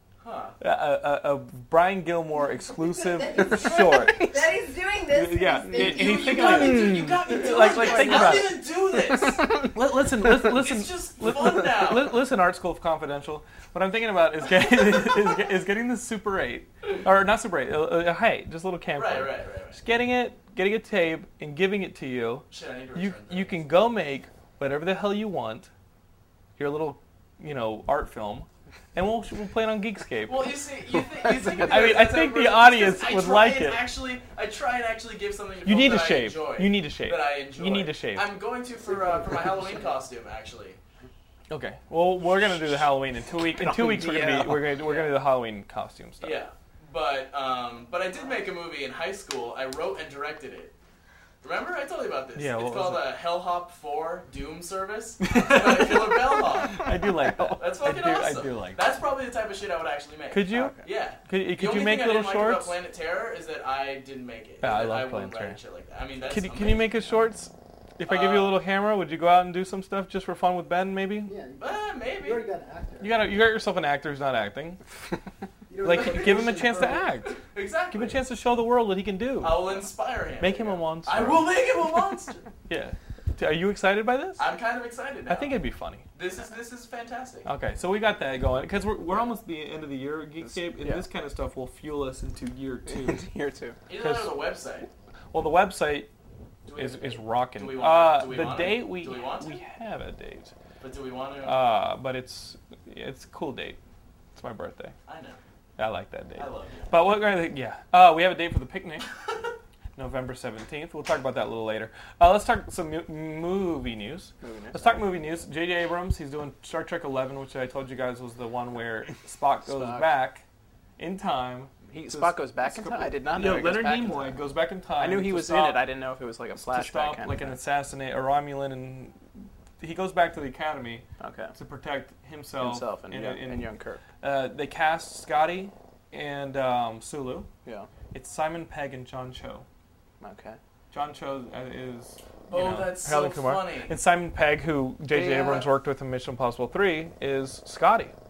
Huh. A, a, a Brian Gilmore exclusive short. That he's doing this. Yeah, he's and- and thinking- he's thinking got like, me, dude, you got me doing Like- like, this. think about I it. didn't do this. Li- listen, lis- listen, It's just li- fun li- now. li- listen, Art School of Confidential. What I'm thinking about is getting, is, get- is getting the Super 8, or not Super 8, a, a height, just a little camera. right, right, right, right. Just getting it, getting a tape, and giving it to you. Shit, I need to return You that. you can go make whatever the hell you want, your little, you know, art film, and we'll we'll play it on Geekscape. Well, you see, you think, you think of I mean, it I as think a the version- audience I would try like and it. Actually, I try and actually give something. To you people need that to I shave. enjoy, You need to shave. That I enjoy. You need to shave. I'm going to for uh, for my Halloween costume actually. Okay. Well, we're gonna do the Halloween in two weeks. In two weeks, we're gonna be we're gonna we're gonna do the Halloween costume stuff. Yeah, but um, but I did make a movie in high school. I wrote and directed it. Remember, I told you about this. Yeah, it's what was called it? uh, Hell Hop Four Doom Service. It's about a killer bellhop. I do like that. That's I fucking do, I awesome. do like. That. That's probably the type of shit I would actually make. Could you? Okay. Yeah. Could, could the you only make thing little I didn't Like about shorts? Planet Terror is that I didn't make it. Yeah, I That love wouldn't Planet write Terror. Shit like that. I mean, that's Can you, can you make us amazing. shorts? If I give you a Uh, little hammer, would you go out and do some stuff just for fun with Ben? Maybe. Yeah, you, Uh, maybe. you already got an actor. You got you got yourself an actor who's not acting. You don't Like, really need give him a shit chance for to it. act. Exactly. Give him a chance to show the world what he can do. I will inspire him. Make him There a you go. monster. I will make him a monster. Yeah. T- Are you excited by this? I'm kind of excited now. I think Uh, it'd be funny. this is this is fantastic. Okay, so we got that going because we're, we're almost the end of the year at Geekscape, and yeah. this kind of stuff will fuel us into year two. In here too. Either that or 'cause- the website. well, the website Do we- is is rocking. Do we uh, want- do we the want it? date we Do we want we it? have a date, But do we want to? uh, but it's it's a cool date. It's my birthday. I know. I like that date. I love you. But what? Yeah, uh, we have a date for the picnic, November seventeenth. We'll talk about that a little later. Uh, let's talk some mu- movie news. Movie news. Let's talk movie news. J.J. Abrams, he's doing Star Trek Eleven, which I told you guys was the one where Spock goes Spock. back in time. He, Just- Spock goes back in just- time. I did not Yeah, know. he goes Leonard back in Nimoy time. goes back in time. I knew he to was stop- in it. I didn't know if it was like a to flashback. stop kind like of an thing. assassinate a Romulan, and he goes back to the Academy okay. to protect himself. Himself and, young, and young Kirk. Uh, they cast Scotty and um, Sulu. Yeah. It's Simon Pegg and John Cho. Okay. John Cho uh, is. you Oh, know, that's Harold so Kumar. funny. And Simon Pegg, who J.J. Yeah. Abrams worked with in Mission Impossible 3, is Scotty.